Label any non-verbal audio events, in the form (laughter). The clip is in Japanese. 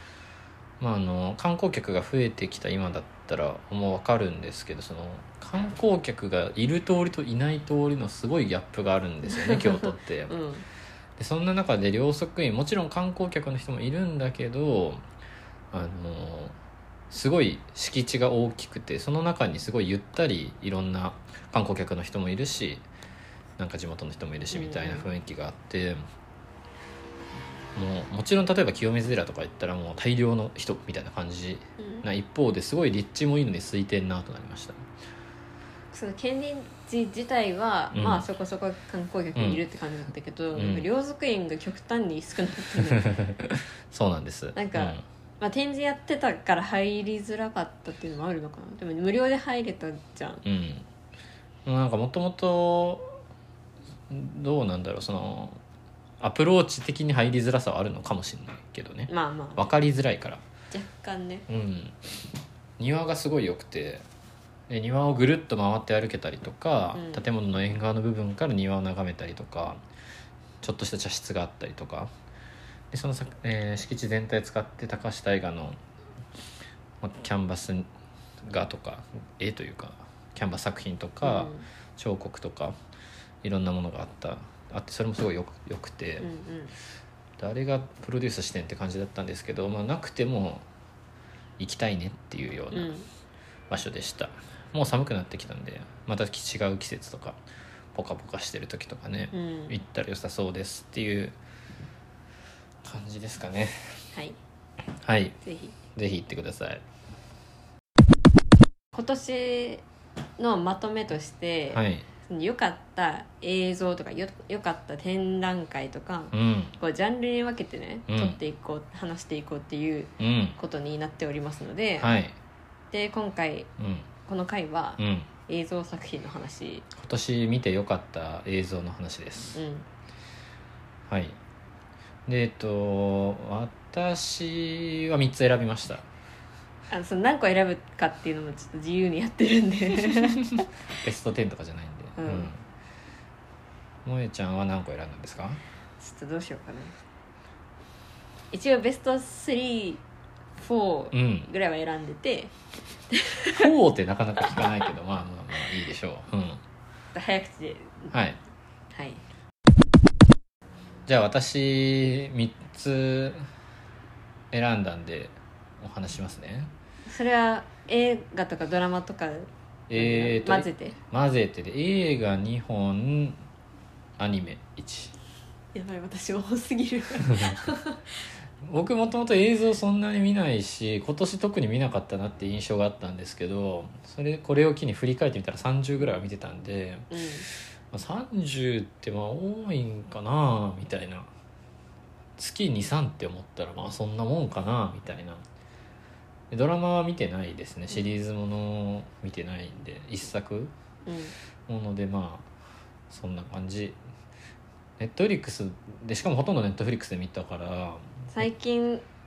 まあ、あの観光客が増えてきた今だったらもう分かるんですけどその観光客がいる通りといない通りのすごいギャップがあるんですよね京都って。うんでそんな中で両足院もちろん観光客の人もいるんだけどあのすごい敷地が大きくてその中にすごいゆったりいろんな観光客の人もいるしなんか地元の人もいるしみたいな雰囲気があって、もうもちろん例えば清水寺とか行ったらもう大量の人みたいな感じうんな一方ですごい立地もいいのに空いてんなとなりました。その建仁寺自体は、うんまあそこそこ観光客いるって感じだったけど、うんなんか両属員が極端に少なくて、 (laughs) ねそうなんですなんかうんまあ展示やってたから入りづらかったっていうのもあるのかなでも無料で入れたじゃんうん、なんかもともとどうなんだろうそのアプローチ的に入りづらさはあるのかもしれないけどねまあまあ分かりづらいから、若干ねうん、庭がすごい良くてで庭をぐるっと回って歩けたりとか、うん建物の縁側の部分から庭を眺めたりとかちょっとした茶室があったりとかでそのさ、えー敷地全体使って高橋大河のまキャンバス画とか絵というかキャンバス作品とか、彫刻とかいろんなものがあったあってそれもすごいよくよくて、うん、うん誰がプロデュースしてんって感じだったんですけど、まあ、なくても行きたいねっていうよううんうなん場所でした、もう寒くなってきたんでまた違う季節とかポカポカしてる時とかね、うん行ったら良さそうですっていう感じですかねはいはいぜひぜひ行ってください今年のまとめとして、はいその良かった映像とかよ良かった展覧会とか、うんこうジャンルに分けてね、うん撮っていこう話していこうっていううんことになっておりますので、はいで今回うんこの回はうん映像作品の話、今年見て良かった映像の話ですうん、はいでえっと私は3つ選びましたあのその何個選ぶかっていうのもちょっと自由にやってるんでベスト10とかじゃないんでうんもえちゃんは何個選んだんですかちょっとどうしようかな一応ベストう34んぐらいは選んでて、 4ってなかなか聞かないけど (laughs) まあまあまあいいでしょううん早口ではいはいじゃあ私3つ選んだんでお話しますねそれは映画とかドラマとかえー、と混ぜて混ぜてで映画2本アニメ1 (laughs) やばい私多すぎる僕もともと映像そんなに見ないし今年特に見なかったなって印象があったんですけどそれこれを機に振り返ってみたら30ぐらいは見てたんで、うんまあ、30ってまあ多いんかなみたいな月23って思ったらまあそんなもんかなみたいなでドラマは見てないですねシリーズもの見てないんで一作うんものでまあそんな感じネットフリックスでしかもほとんどネットフリックスで見たから最近